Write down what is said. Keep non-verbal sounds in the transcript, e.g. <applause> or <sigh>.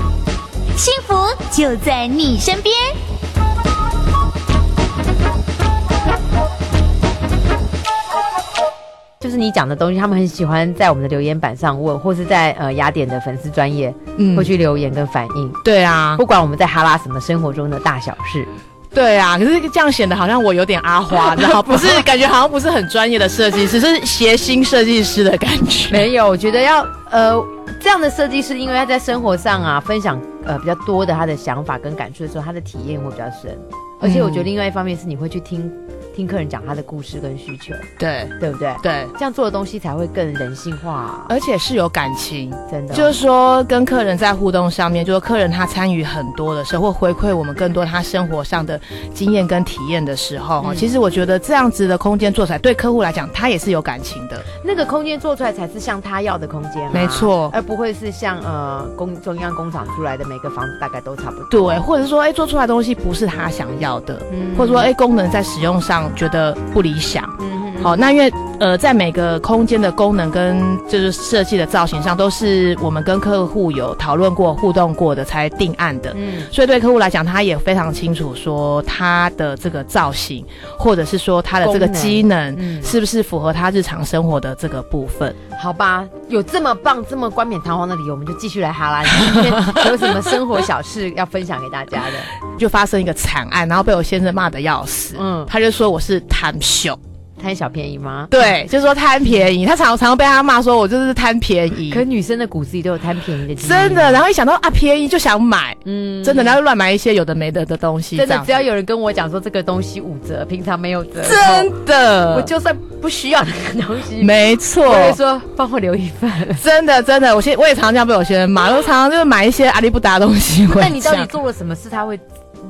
幸福就在你身边。就是你讲的东西，他们很喜欢在我们的留言板上问，或是在呃雅典的粉丝专业嗯会去留言跟反应。对啊，不管我们在哈拉什么生活中的大小事，对啊，可是这样显得好像我有点阿 <laughs> 花，然后不是感觉好像不是很专业的设计师，是谐星设计师的感觉。没有，我觉得要呃这样的设计师，因为他在生活上啊分享呃比较多的他的想法跟感触的时候，他的体验会比较深。嗯而且我觉得另外一方面是你会去听听客人讲他的故事跟需求， <laughs> 对对不对？对，这样做的东西才会更人性化、而且是有感情。真的。就是说，跟客人在互动上面，就是客人他参与很多的时候，或回馈我们更多他生活上的经验跟体验的时候，哈、嗯其实我觉得这样子的空间做起来，对客户来讲，他也是有感情的。那个空间做出来才是像他要的空间嘛，没错而不会是像呃工中央工厂出来的每个房子大概都差不多。对，或者说，哎、做出来的东西不是他想要的，嗯或者说，哎、功能在使用上觉得不理想。嗯嗯好，那因为呃，在每个空间的功能跟就是设计的造型上，都是我们跟客户有讨论过、互动过的才定案的。嗯所以对客户来讲，他也非常清楚说他的这个造型，或者是说他的这个功能机能，嗯是不是符合他日常生活的这个部分？好吧，有这么棒、这么冠冕堂皇的理由，我们就继续来哈拉。你今 <laughs> 天有什么生活小事要分享给大家的？就发生一个惨案，然后被我先生骂的要死。嗯他就说我是贪秀，贪小便宜吗？对，就说贪便宜。他常常被他骂说我就是贪便宜，可女生的骨子里都有贪便宜的基因真的。，然后一想到啊便宜就想买，嗯真的，然后乱买一些有的没的的东西，真这的样，子只要有人跟我讲说这个东西五折，平常没有折扣，真的，我就算不需要那个东西，没错，我会说帮我留一份。真的真的，我先我也常这样被我先生骂，我常常就是买一些阿里不达的东西回那你到家底做了什么事，他会